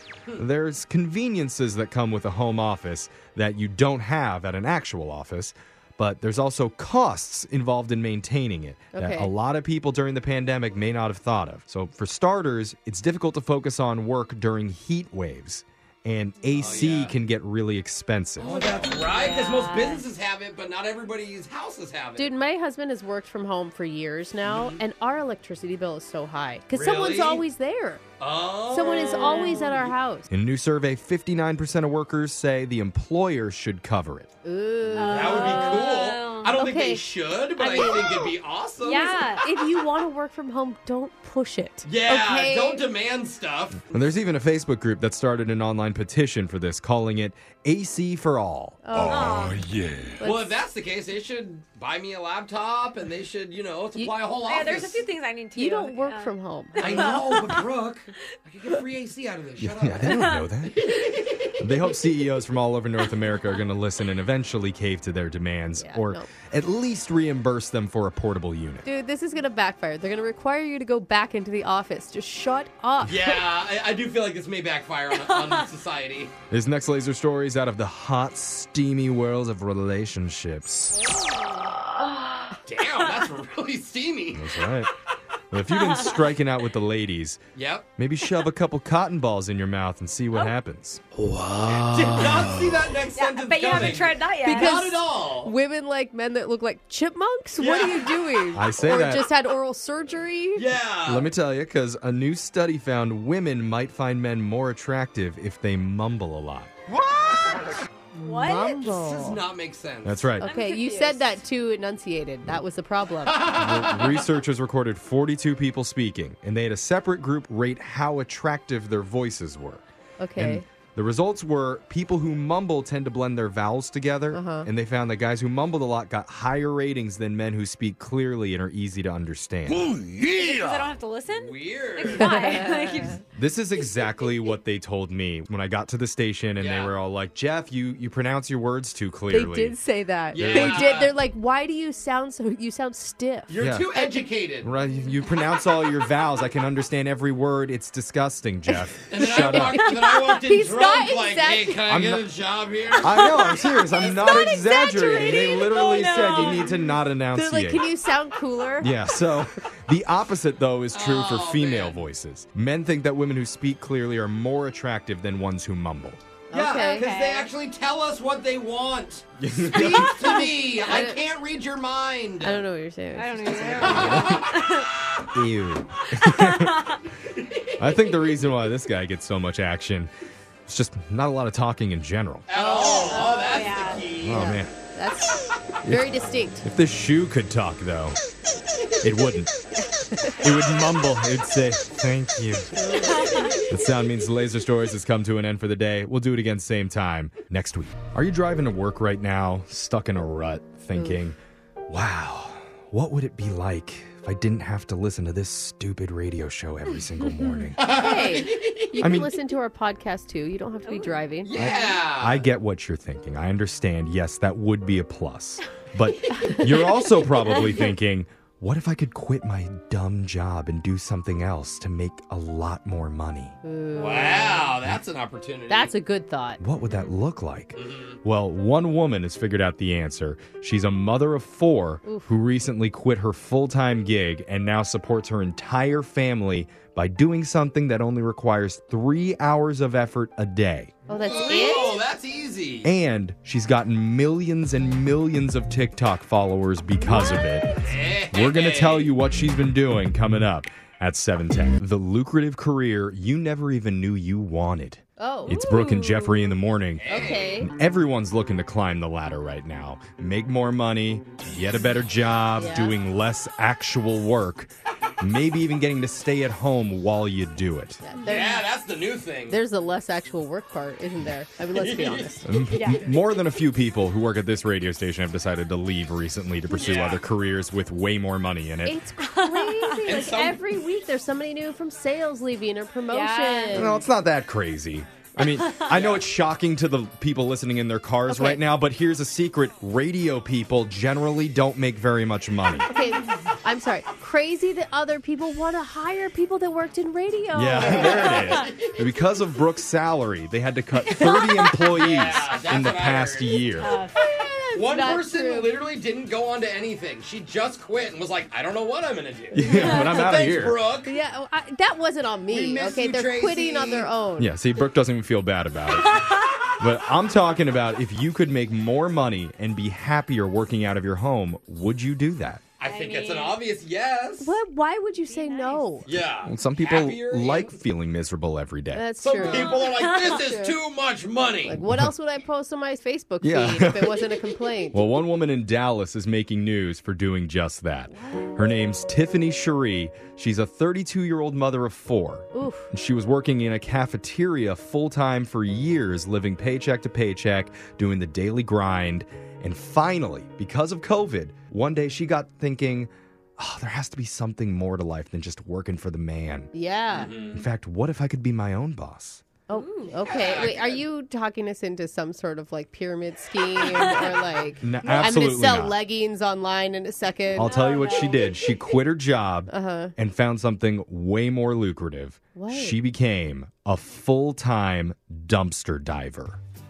There's conveniences that come with a home office that you don't have at an actual office, but there's also costs involved in maintaining it that Okay. a lot of people during the pandemic may not have thought of. So, for starters, it's difficult to focus on work during heat waves, and AC Oh, yeah. can get really expensive. Oh, that's right. Because most businesses have it, but not everybody's houses have it. Dude, my husband has worked from home for years now, and our electricity bill is so high because someone's Mm-hmm. Really? always there. oh, Someone is always at our house. In a new survey, 59% of workers say the employer should cover it. Ooh. that would be cool. home. I don't think Okay. they should, but I I, mean- think it'd be awesome. yeah. if you want to work from home, don't push it. Yeah, Okay? don't demand stuff. And there's even a Facebook group that started an online petition for this, calling it AC for All. Oh, yeah. well, if that's the case, they should buy me a laptop and they should, you know, supply a whole office. Yeah, there's a few things I need to. you don't work yeah. from home. I know, but Brooke, I could get free AC out of this. Shut Yeah, up. they don't know that. they hope CEOs from all over North America are going to listen and eventually cave to their demands Yeah, or no. at least reimburse them for a portable unit. Dude, this is going to backfire. They're going to require you to go back into the office. Just shut up. Yeah, I, I do feel like this may backfire on, on society. This next laser story is out of the hot, steamy world of relationships. Damn, that's really steamy. That's right. Well, if you've been striking out with the ladies, Yep. Oh. maybe shove a couple cotton balls in your mouth and see what happens. Did not see that next sentence But you haven't coming. tried that yet. Because- Not at all. Women like men that look like chipmunks? What are Yeah. you doing? I say or that. just had oral surgery? Yeah. Let me tell you, because a new study found women might find men more attractive if they mumble a lot. what? This does not make sense. That's right. Okay, you confused. said that too enunciated. That was the problem. Re- Researchers recorded 42 people speaking, and they had a separate group rate how attractive their voices were. Okay. And the results were people who mumble tend to blend their vowels together, Uh-huh. and they found that guys who mumbled a lot got higher ratings than men who speak clearly and are easy to understand. Oh, Because I don't yeah. have to listen. Weird. Why? like, you just, This is exactly what they told me when I got to the station, and Yeah. they were all like, "Jeff, you you pronounce your words too They clearly." did say that. Yeah. They did. They're like, why do you sound so? You sound stiff. You're Yeah. too educated. Right, you you pronounce all your vowels. I can understand every word. It's disgusting, Jeff. And then Shut I up. walked, and then I walked in He's drunk, not like, hey, exact- can I I'm get not- a job here? I know, I'm serious. I'm not, not exaggerating. They exaggerating. literally Oh, said no. you need to not They're enunciate. like, can you sound cooler? yeah, so the opposite, though, is true for Oh, female man. voices. Men think that women who speak clearly are more attractive than ones who mumble. Yeah, Okay. because they actually tell us what they want. Speak to me. I don't- can't read your mind. I don't know what you're saying. I don't even know. Ew. I think the reason why this guy gets so much action is just not a lot of talking in general. At all. Oh, that's yeah. the key. Oh, man. That's very distinct. If the shoe could talk, though, it wouldn't. It would mumble. It would say, thank you. The sound means Laser Stories has come to an end for the day. We'll do it again same time next week. Are you driving to work right now, stuck in a rut, thinking, wow, what would it be like if I didn't have to listen to this stupid radio show every single morning? Hey, you can mean- listen to our podcast too. You don't have to be driving. Yeah. I get what you're thinking. I understand. Yes, that would be a plus. But you're also probably thinking, what if I could quit my dumb job and do something else to make a lot more money? Wow, that's an opportunity. That's a good thought. What would that look like? Well, one woman has figured out the answer. She's a mother of four who recently quit her full time gig and now supports her entire family by doing something that only requires three hours of effort a day. Oh, that's Oh, it? that's easy. And she's gotten millions and millions of TikTok followers because of it. Eh. We're going to tell you what she's been doing coming up at 710. The lucrative career you never even knew you wanted. Oh. It's Brooke and Jeffrey in the morning. Eh. Okay. Everyone's looking to climb the ladder right now. Make more money, get a better job, Yeah. doing less actual work, maybe even getting to stay at home while you do it. There- Yeah, that's the new thing. There's a less actual work part, isn't there? I mean, let's be honest. Mm-hmm. M- More than a few people who work at this radio station have decided to leave recently to pursue Yeah. other careers with way more money in it. It's crazy. like some- every week, there's somebody new from sales leaving or promotion. Yeah. No, it's not that crazy. I mean, I know it's shocking to the people listening in their cars Okay. right now, but here's a secret radio people generally don't make very much money. Okay, I'm sorry. Crazy that other people want to hire people that worked in radio. Yeah, there it is. Because of Brooke's salary, they had to cut 30 employees Yeah, that's in the what I past heard. Oh, year. One not person true. literally didn't go on to anything. She just quit and was like, I don't know what I'm going to do. Yeah, but I'm So out of thanks, here. Brooke. Yeah, oh, I, that wasn't on We me. miss Okay, you, they're Tracy. quitting on their own. Yeah, see, Brooke doesn't even feel bad about it. But I'm talking about if you could make more money and be happier working out of your home, would you do that? I I think it's an mean- obvious yes. What? Why would you say nice. no? Yeah. Well, some people Happier like and- feeling miserable every day. That's Some true. people are like, this Sure. is too much money. Like, what else would I post on my Facebook Yeah. feed if it wasn't a complaint? Well, one woman in Dallas is making news for doing just that. Her name's Tiffany Cherie. She's a 32 year old mother of four. Oof. And She was working in a cafeteria full time for years, living paycheck to paycheck, doing the daily grind. And finally, because of COVID, one day she got thinking, oh, there has to be something more to life than just working for the man. Yeah. Mm-hmm. In fact, what if I could be my own boss? Oh, okay. Wait, are you talking us into some sort of like pyramid scheme or like No, I'm going to absolutely sell not. leggings online in a 2nd I'll tell you what she did. She quit her job and found something way more lucrative. What? She became a full time dumpster diver.